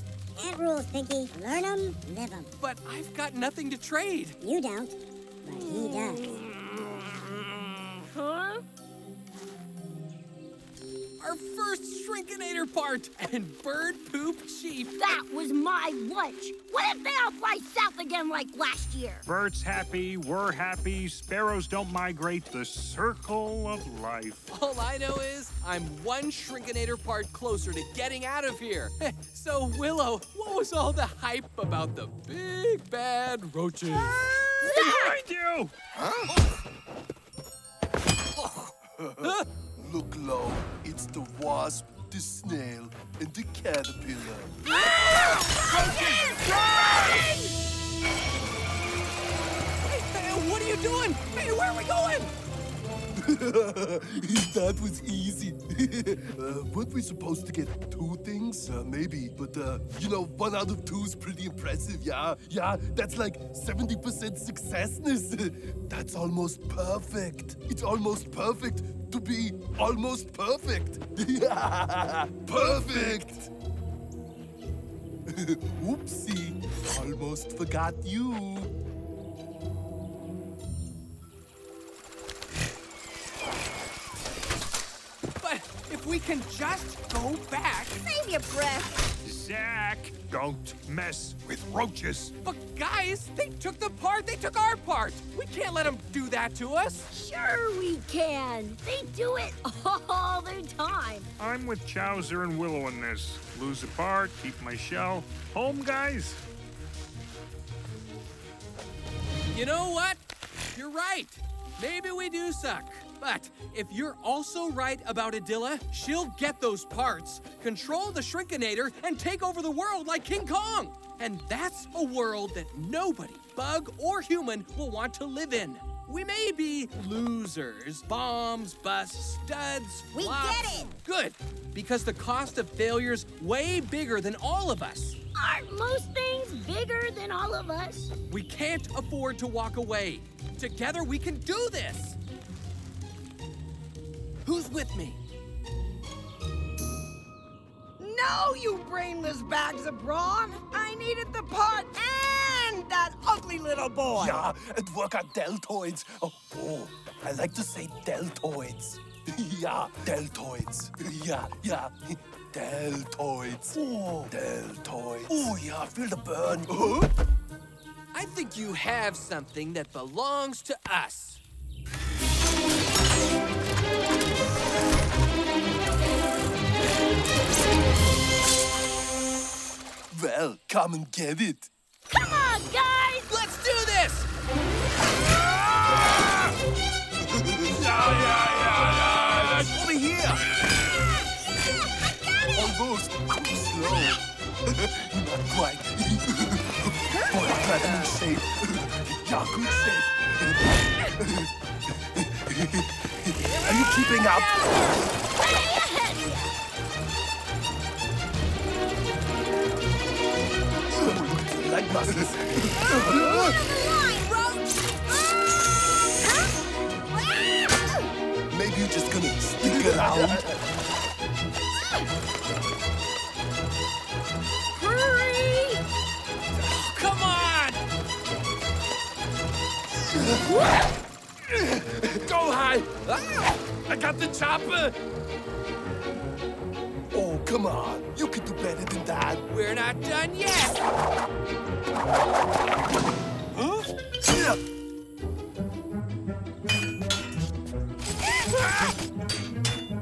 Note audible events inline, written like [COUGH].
Ant rules, Pinky. Learn them, live them. But I've got nothing to trade. You don't, but he does. Huh? Our first Shrinkinator part and bird poop sheep. That was my lunch. What if they all fly south again like last year? Bert's happy, we're happy, sparrows don't migrate. The circle of life. All I know is I'm one Shrinkinator part closer to getting out of here. [LAUGHS] so, Willow, what was all the hype about the big bad roaches? Behind you! [LAUGHS] [LAUGHS] Look low. It's the wasp, the snail, and the caterpillar. Hey, what are you doing? Hey, where are we going? [LAUGHS] that was easy. [LAUGHS] uh, weren't we supposed to get two things? Uh, maybe, but uh, you know, one out of two is pretty impressive, yeah? Yeah, that's like 70% successness. [LAUGHS] that's almost perfect. It's almost perfect to be almost perfect. Perfect. Oopsie, almost forgot you. If we can just go back. Save your breath. Zak, don't mess with roaches. But guys, they took the part, they took our part. We can't let them do that to us. Sure we can. They do it all the time. I'm with Chowser and Willow in this. Lose a part, keep my shell. Home, guys? You know what? You're right. Maybe we do suck. But if you're also right about Adilla, she'll get those parts, control the Shrinkinator, and take over the world like King Kong. And that's a world that nobody, bug or human, will want to live in. We may be losers, bombs, busts, studs, We flops. get it. Good, because the cost of failure's way bigger than all of us. Aren't most things bigger than all of us? We can't afford to walk away. Together we can do this. Who's with me? No, you brainless bags of brawn! I needed the part and that ugly little boy! Yeah, and work on deltoids. Oh, oh, I like to say deltoids. [LAUGHS] yeah, deltoids. [LAUGHS] Yeah, yeah. [LAUGHS] Deltoids. Oh, deltoids. Oh, yeah, feel the burn. Huh? I think you have something that belongs to us. Well, come and get it. Come on, guys! Let's do this! [LAUGHS] Over here. Almost. [LAUGHS] Slow. Not quite. [LAUGHS] Boy, I'm glad I'm in shape. Yeah, good shape. Are you keeping up? Leg muscles. Maybe you're just gonna stick around. Hurry! Come on! Go high! I got the chopper! Oh, come on. You can do better than that. We're not done yet. Huh?